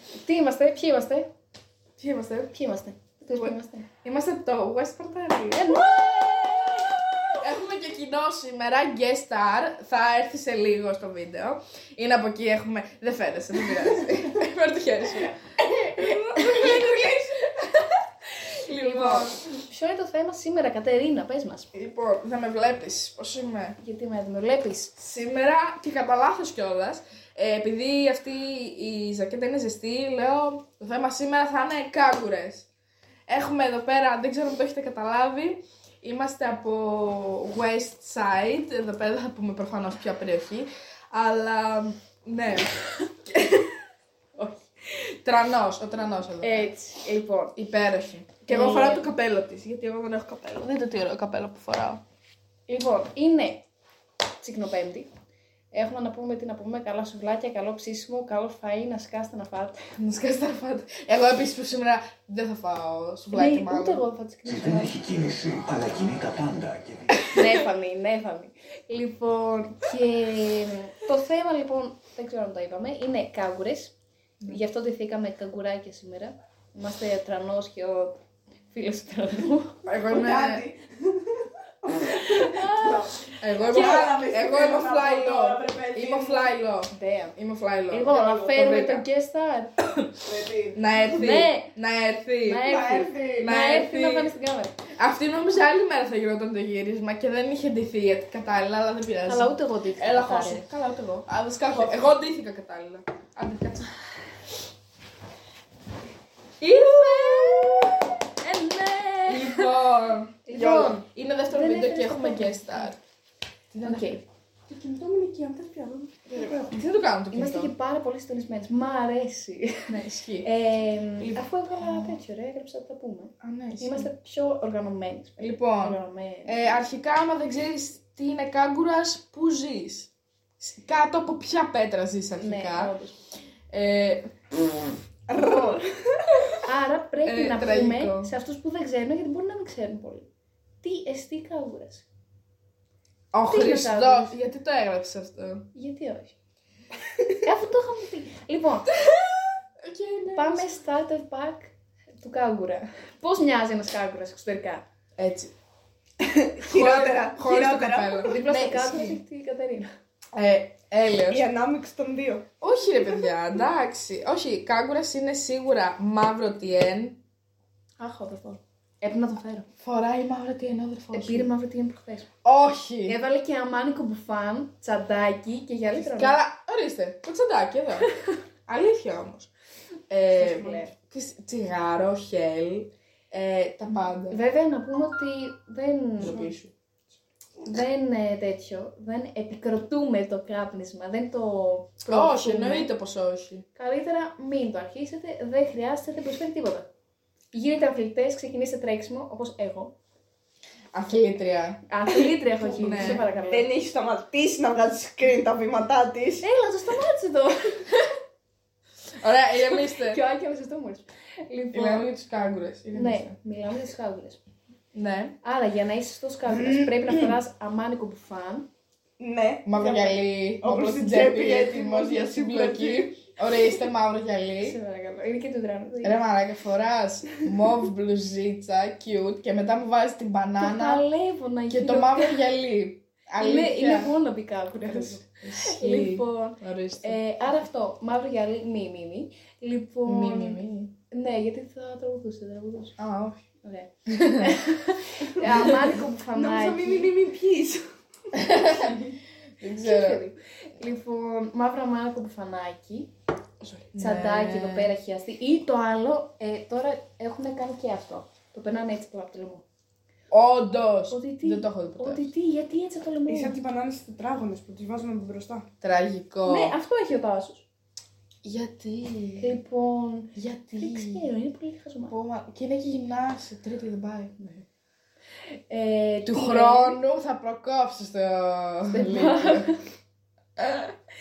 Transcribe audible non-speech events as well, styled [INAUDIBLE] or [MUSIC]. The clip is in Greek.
Τι είμαστε, ποιοι είμαστε, Ποιοι είμαστε. ποιοι είμαστε. Πες ποιοι είμαστε. Είμαστε το West Portal. Ε, ναι. Έχουμε και κοινό σήμερα, guest star. Θα έρθει σε λίγο στο βίντεο. Είναι από εκεί, έχουμε. Δεν φαίνεσαι, δεν πειράζει. Φέρ το χέρι σου. λοιπόν, Ποιο είναι το θέμα σήμερα, Κατερίνα, πε μα. λοιπόν, θα με βλέπει πώ είμαι. Γιατί με με βλέπει. Σήμερα και κατά λάθο κιόλα, επειδή αυτή η ζακέτα είναι ζεστή, λέω το θέμα σήμερα θα είναι κάγκουρε. Έχουμε εδώ πέρα, δεν ξέρω αν το έχετε καταλάβει, είμαστε από West Side. Εδώ πέρα δεν θα πούμε προφανώ ποια περιοχή, αλλά [LAUGHS] ναι. Όχι. Τρανό, ο τρανό εδώ. Έτσι, λοιπόν. Υπέροχη. Ε, Και εγώ φοράω το καπέλο τη, γιατί εγώ δεν έχω καπέλο. Δείτε τι ωραίο καπέλο που φοράω. Λοιπόν, είναι τσικνοπέμπτη. Έχουμε να πούμε τι να πούμε. Καλά σουβλάκια, καλό ψήσιμο, καλό φαΐ, να σκάσετε να φάτε. Να σκάσει τα φάτα. Εγώ επίση που σήμερα δεν θα φάω σουβλάκι Ναι, μάλλον. ούτε εγώ θα Δεν τσικνοπέμπτη. έχει κίνηση, αλλά κινεί τα πάντα. Και ναι, Φανή, ναι, Φανή. Λοιπόν, και το θέμα λοιπόν, δεν ξέρω αν το είπαμε, είναι κάγκουρε. Ναι. Γι' αυτό ντυθήκαμε καγκουράκια σήμερα. Είμαστε τρανό και ο φίλο του τρανού. Εγώ Ναι, είμαι. Εγώ είμαι. Και άλλα με Εγώ είμαι συγκρίνω fly από law. τώρα, ρε παιδί Είμαι μου. fly law. Damn. Είμαι fly law. Λοιπόν, να Το φέρουμε βρήκα. τον guest star. Πρέπει Να έρθει. Ναι. Να έρθει. Να να έρθει. έρθει. Να Να έρθει έρθει. να φανεί στην κάμερα. Αυτή νόμιζα άλλη μέρα θα γινόταν το γύρισμα και δεν είχε ντυθεί κατάλληλα, αλλά δεν πειράζει. Αλλά ούτε εγώ ντύθηκα. Έλα, κατάρα. χώσε. Καλά, ούτε εγώ. Αλλά σκάφω. Εγώ ντύθηκα κατάλληλα. Άντε, κάτσε. Ήρθε! Ε, ναι. Λοιπόν, Λοιπόν, είναι δεύτερο δεν βίντεο και έφερες έχουμε το guest star. Τι να Οκ. Το κινητό μου είναι εκεί, αν θες πιάνω. Τι θα το κάνω το Είμαστε και κινητό. πάρα πολύ συντονισμένε. Μ' αρέσει. Ναι, ισχύει. Ε, Λοιπόν. αφού έβγαλα τέτοιο, ρε, έγραψα ότι θα πούμε. Α, ναι, ισχύει. Είμαστε πιο οργανωμένοι. Λοιπόν, Οργανωμένοι. Ε, αρχικά, άμα δεν ξέρεις τι είναι κάγκουρας, πού ζεις. Σ- Κάτω από ποια πέτρα ζεις ναι, αρχικά. όντως. Ε, Άρα πρέπει Ε, να τραγικό. πούμε σε αυτούς που δεν ξέρουν, γιατί μπορεί να μην ξέρουν πολύ. Τι εστί καούρας. ο Τι είναι κάγκουρας? Χριστός, γιατί το έγραψε αυτό. Γιατί [LAUGHS] όχι. Ε, Αυτό το είχαμε πει. Λοιπόν, πάμε starter pack του κάγκουρα. Πώς μοιάζει ένας κάγκουρας εξωτερικά. Έτσι. Χειρότερα, Χωρίς το χειρότερα. καπέλο. Δίπλα στο Ναι, κάγκουρα ισχύει. έχει την Κατερίνα. Ε, έλεος. Η ανάμειξη των Ε. δύο. Όχι ρε παιδιά, εντάξει. Όχι, κάγκουρας είναι σίγουρα μαύρο τιέν. Αχ, αδερφό. Έπρεπε να το φέρω. Φοράει μαύρο τιέν, ο αδερφός. Ε, μου. πήρε μαύρη τίγανη προχθές. Όχι. Έβαλε και αμάνικο μπουφάν, τσαντάκι και γυαλί τραβά. Καλά, ορίστε, το τσαντάκι [LAUGHS] εδώ. Αλήθεια όμω. Ε, Στο σουβλέ. τσι- τσιγάρο, χέλ, ε, τα πάντα. Βέβαια να πούμε ότι δεν, Ζωή σου. δεν ε, τέτοιο, δεν επικροτούμε το κάπνισμα, δεν το Όχι, προωθούμε. εννοείται πω όχι. Καλύτερα μην το αρχίσετε, δεν χρειάζεται, δεν προσφέρει τίποτα. Γίνετε αθλητέ, ξεκινήστε τρέξιμο, όπω εγώ. Αθλήτρια. Αθλήτρια έχω γίνει, Ναι. σε παρακαλώ. Δεν έχει σταματήσει να βγάζει screen τα βήματά τη. Έλα, το σταμάτησε εδώ. Ωραία, [LAUGHS] ηρεμήστε. Και ο Άκη αμέσω το μόλις. Μιλάμε Λοιπόν, για του κάγκουρε. ναι, μιλάμε για τι κάβουρε. Ναι. Άρα, για να είσαι στο σκάβουρε, πρέπει να φορά αμάνικο μπουφάν. Ναι. Μαύρο γυαλί. Όπως Όπω στην στην τσέπη, τσέπη, έτοιμο για συμπλοκή. Ορίστε, μαύρο Σε γυαλί. παρακαλώ. Είναι και του τράνου. Ε. Ρε μαλάκα, φορά μοβ μπλουζίτσα, cute και μετά μου βάζει την Το μπανάνα παλεύω να και γίνω. το μαύρο γυαλί. Είναι, Αλήθεια. είναι μόνο πικάκουρα. Ισχύει. λοιπόν, Ορίστε. ε, άρα αυτό, μαύρο γυαλί, μη, μη, μη. Λοιπόν, Μη, μη, μη. ναι, γιατί θα τραγουδούσε, τραγουδούσε. Α, όχι. [LAUGHS] Ωραία. Ε, Αμάρικο που Νόμιζα μη μη φανάκι. μη μη πιείς. Δεν Ε, ξέρω. Λοιπόν, μαύρο αμάρικο που φανάκι, τσαντάκι εδώ πέρα χιαστή. Ή το άλλο, ε, τώρα έχουν κάνει και αυτό. Το περνάνε έτσι απλά από το λαιμό. Όντω. Ότι τι, Δεν το έχω δει ποτέ. ότι τι, γιατί έτσι από το λαιμό. Ναι, Είναι σαν τι μπανάνε στι τετράγωνε που τι βάζουμε μπροστά. Τραγικό. Ναι, αυτό έχει ο Τάσος. Γιατί. Λοιπόν, Γιατί. δεν ξέρω, είναι πολύ χαζομάτι. Ακόμα- Και είναι και γυμνά σε τρίτη δεν πάει. Ε, Του τι λέει. χρόνου θα προκόψει το. Δεν λύκειο.